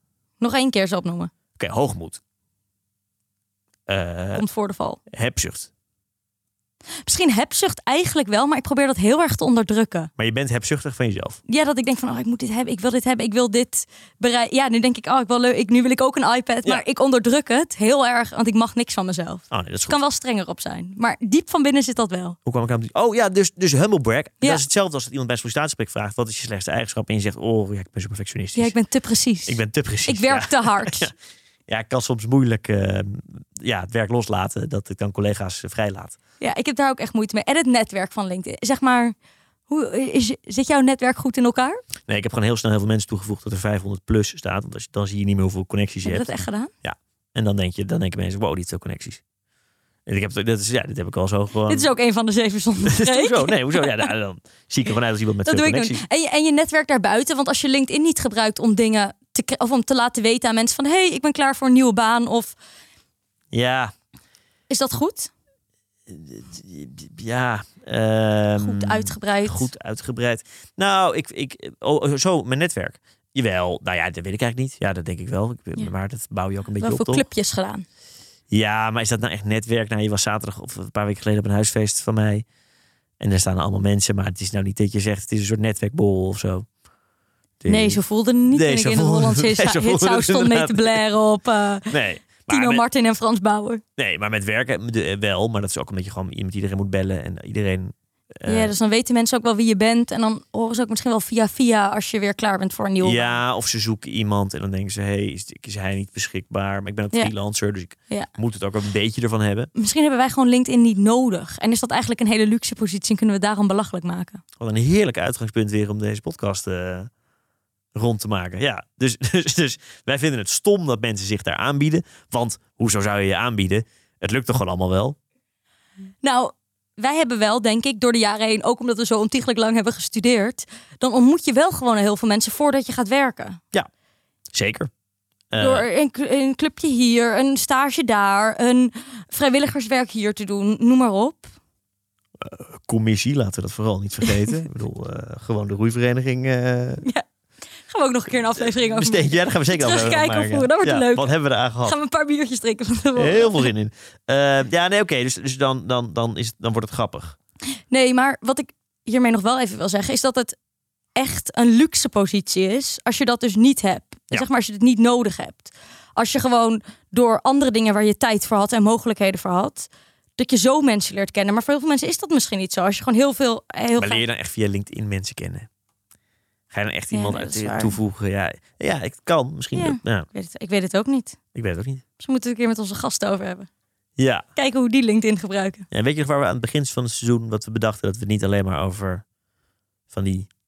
Nog één keer ze opnoemen. Oké, hoogmoed. Eh, Komt voor de val. hebzucht. Misschien hebzucht eigenlijk wel, maar ik probeer dat heel erg te onderdrukken. Maar je bent hebzuchtig van jezelf. Ja, dat ik denk van, oh, ik moet dit hebben, ik wil dit hebben, ik wil dit bereiken. Ja, nu denk ik, oh, ik wil leuk, ik, nu wil ik ook een iPad. Ja. Maar ik onderdruk het heel erg, want ik mag niks van mezelf. Oh nee, dat is Ik goed. kan wel strenger op zijn, maar diep van binnen zit dat wel. Hoe kwam ik aan? Oh ja, dus, dus humble brag. Dat Ja. is hetzelfde als dat iemand bij een sollicitatiegesprek vraagt: wat is je slechtste eigenschap? En je zegt: oh ja, ik ben zo perfectionistisch. Ja, ik ben te precies. Ik ben te precies. Ik werk ja. te hard. Ja, ik kan soms moeilijk eh, ja, het werk loslaten dat ik dan collega's eh, vrijlaat. Ja, ik heb daar ook echt moeite mee. En het netwerk van LinkedIn. Zeg maar, hoe, is, zit jouw netwerk goed in elkaar? Nee, ik heb gewoon heel snel heel veel mensen toegevoegd dat er 500 plus staat. Want als, je- dan zie je niet meer hoeveel connecties je Heb je hebt. dat echt gedaan? En dan denk je, dan denken mensen, wow, dit veel connecties. En ik heb, dat is, ja, dit heb ik al zo gewoon. Dit is ook een van de zeven zonden. Dit is toch zo? Nee, hoezo? Ja, nou, dan zie ik ervan uit als iemand met Dat veel doe ik connecties. niet. En je, en je netwerk daarbuiten, want als je LinkedIn niet gebruikt om dingen te kri- of om te laten weten aan mensen van hey, ik ben klaar voor een nieuwe baan of Ja, Is dat goed? ja. ehm, Goed uitgebreid. Goed uitgebreid. Nou, ik, ik, oh, zo, mijn netwerk. Jawel, nou ja, dat weet ik eigenlijk niet. Ja, dat denk ik wel. Ik, Ja. Maar dat bouw je ook een beetje Wel op, veel toch? clubjes gedaan. Ja, maar is dat nou echt netwerk? Nou, je was zaterdag of een paar weken geleden op een huisfeest van mij. En daar staan allemaal mensen, maar het is nou niet dat je zegt... het is een soort netwerkbol of zo. Het Nee, is- zo voelde het niet Nee, toen zo ik in de voelde- Hollandse nee, zo hit- voelde het hitsaus stond mee te inderdaad. blaren op eh, Nee. Maar Tino met- Martin en Frans Bauer. nee, maar met werken de- wel. Maar dat is ook een beetje gewoon... je met iedereen moet bellen en iedereen... eh, ja, dus dan weten mensen ook wel wie je bent. En dan horen ze ook misschien wel via via als je weer klaar bent voor een nieuw. Ja, of ze zoeken iemand en dan denken ze... hey, is, is hij niet beschikbaar? Maar ik ben ook Ja. freelancer, dus ik Ja. moet het ook een beetje ervan hebben. Misschien hebben wij gewoon LinkedIn niet nodig. En is dat eigenlijk een hele luxe positie en kunnen we het daarom belachelijk maken. Wat een heerlijk uitgangspunt weer om deze podcast eh, rond te maken. Ja, dus, dus, dus wij vinden het stom dat mensen zich daar aanbieden. Want hoezo zou je je aanbieden? Het lukt toch gewoon allemaal wel? Nou, wij hebben wel, denk ik, door de jaren heen, ook omdat we zo ontiegelijk lang hebben gestudeerd, dan ontmoet je wel gewoon heel veel mensen voordat je gaat werken. Zeker. Eh, door een, een clubje hier, een stage daar, een vrijwilligerswerk hier te doen, noem maar op. commissie, laten we dat vooral niet vergeten. Ik bedoel, eh, gewoon de roeivereniging. eh Gaan we ook nog een keer een aflevering over besteed. Ja, daar gaan we zeker Terugkijken aflevering van of hoe, dat wordt ja, leuk. Wat hebben we eraan gehad? Gaan we een paar biertjes drinken van tevoren. Heel veel zin in. Eh, ja, nee, oké. dus dus dan, dan, dan, is, het- dan wordt het grappig. Nee, maar wat ik hiermee nog wel even wil zeggen is dat het echt een luxe positie is als je dat dus niet hebt. Ja. Zeg maar als je het niet nodig hebt. Als je gewoon door andere dingen waar je tijd voor had en mogelijkheden voor had, dat je zo mensen leert kennen. Maar voor heel veel mensen is dat misschien niet zo. Als je gewoon heel veel heel maar graag- leer je dan echt via LinkedIn mensen kennen? Ga je dan echt Ja, iemand nee, uit dat is waar. toevoegen? Ja, ja, het kan. Misschien. Ja. dat- nou, Ik weet, het, ik weet het ook niet. ik weet het ook niet. Dus we moeten het een keer met onze gasten over hebben. Ja. Kijken hoe die LinkedIn gebruiken. En weet je nog waar we aan het begin van het seizoen... wat we bedachten dat we het niet alleen maar over... van die